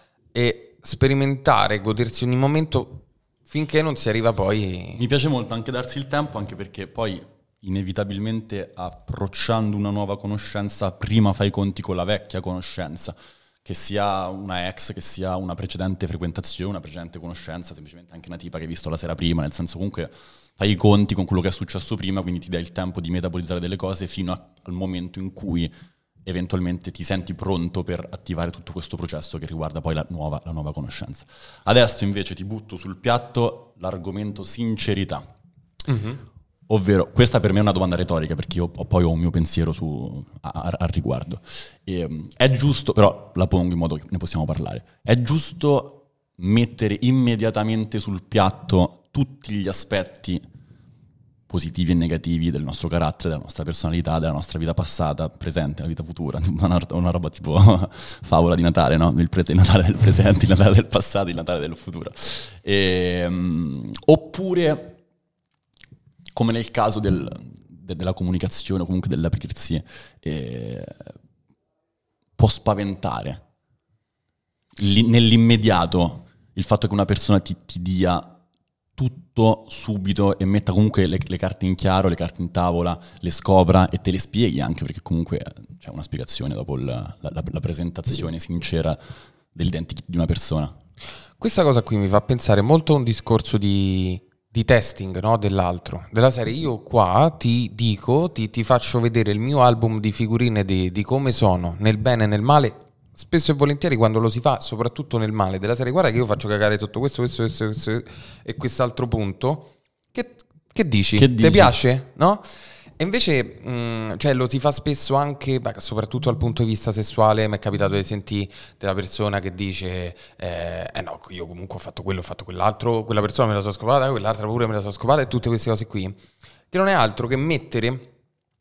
e sperimentare, godersi ogni momento finché non si arriva poi... Mi piace molto anche darsi il tempo, anche perché poi inevitabilmente approcciando una nuova conoscenza, prima fai i conti con la vecchia conoscenza, che sia una ex, che sia una precedente frequentazione, una precedente conoscenza, semplicemente anche una tipa che hai visto la sera prima, nel senso comunque fai i conti con quello che è successo prima, quindi ti dai il tempo di metabolizzare delle cose fino a- al momento in cui eventualmente ti senti pronto per attivare tutto questo processo che riguarda poi la nuova, la nuova conoscenza. Adesso invece ti butto sul piatto l'argomento sincerità. Ovvero, questa per me è una domanda retorica perché io ho- poi ho un mio pensiero su, al riguardo. E, è giusto, però la pongo in modo che ne possiamo parlare, è giusto mettere immediatamente sul piatto tutti gli aspetti positivi e negativi del nostro carattere, della nostra personalità, della nostra vita passata, presente, la vita futura, una, una roba tipo favola di Natale, no? Il, pres- il Natale del presente, il Natale del passato, il Natale del futuro. Ehm, oppure, come nel caso del- de- della comunicazione o comunque dell'aprirsi, eh, può spaventare Li- nell'immediato il fatto che una persona ti, ti dia tutto subito e metta comunque le, le carte in chiaro, le carte in tavola, le scopra e te le spieghi anche perché comunque eh, c'è una spiegazione dopo la, la- la presentazione sincera dell'identikit di una persona. Questa cosa qui mi fa pensare molto a un discorso di, di testing no? dell'altro. Della serie, io qua ti dico, ti, ti faccio vedere il mio album di figurine di, di come sono, nel bene e nel male. Spesso e volentieri quando lo si fa, soprattutto nel male, della serie, guarda che io faccio cagare sotto questo, questo, questo, questo e quest'altro punto. Che, che dici? Che Ti dici? piace? No? E invece, mh, cioè, lo si fa spesso anche, beh, soprattutto dal punto di vista sessuale, mi è capitato di sentire della persona che dice, eh, eh no, io comunque ho fatto quello, ho fatto quell'altro, quella persona me la sono scopata, quell'altra pure me la sono scopata e tutte queste cose qui, che non è altro che mettere